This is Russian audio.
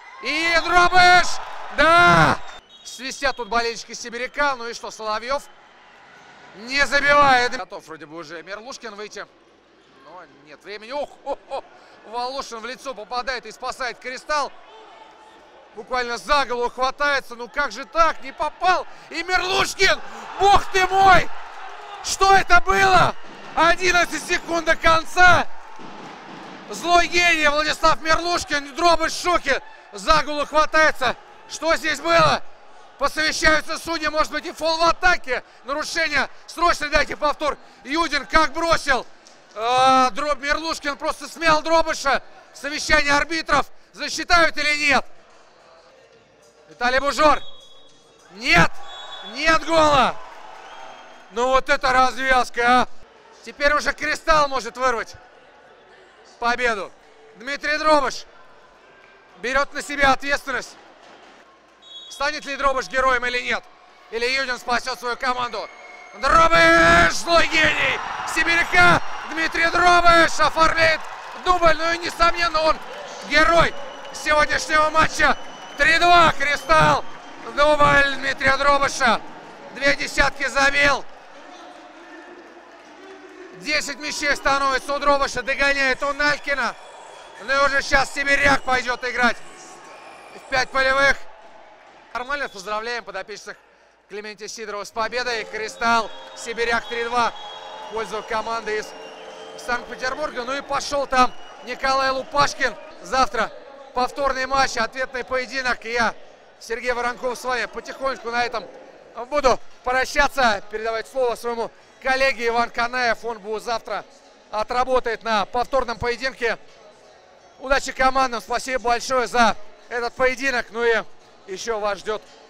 И Дробыш! Да! Свистят тут болельщики Сибиряка. Ну и что, Соловьев не забивает. Готов вроде бы уже Мерлушкин выйти. Но нет времени. Ох, ох, ох. Волошин в лицо попадает и спасает Кристалл. Буквально за голову хватается. Ну как же так? Не попал. И Мерлушкин! Бог ты мой! Что это было? 11 секунд до конца. Злой гений Владислав Мерлушкин. Дробыш в шоке за голову хватается. Что здесь было? Посовещаются судьи, может быть и фол в атаке. Нарушение. Срочно дайте повтор. Юдин как бросил. А, Дроб Мерлушкин просто смял Дробыша. Совещание арбитров. Засчитают или нет? Виталий Бужор. Нет. Нет гола. Ну вот это развязка, а. Теперь уже Кристалл может вырвать победу. Дмитрий Дробыш берет на себя ответственность. Станет ли Дробыш героем или нет? Или Юдин спасет свою команду? Дробыш! Злой гений! Сибиряка! Дмитрий Дробыш оформляет дубль. Ну и, несомненно, он герой сегодняшнего матча. 3-2. Кристалл. Дубль Дмитрия Дробыша. Две десятки забил. 10 мячей становится у Дробыша. Догоняет он Налькина. Ну и уже сейчас Сибиряк пойдет играть в 5 полевых. Нормально, поздравляем подопечных Клементия Сидорова с победой. Кристалл, Сибиряк 3-2 в пользу команды из Санкт-Петербурга. Ну и пошел там Николай Лупашкин. Завтра повторный матч, ответный поединок. И я, Сергей Воронков, с вами потихоньку на этом буду прощаться. Передавать слово своему коллеге Иван Канаев. Он будет завтра отработает на повторном поединке. Удачи командам. Спасибо большое за этот поединок. Ну и еще вас ждет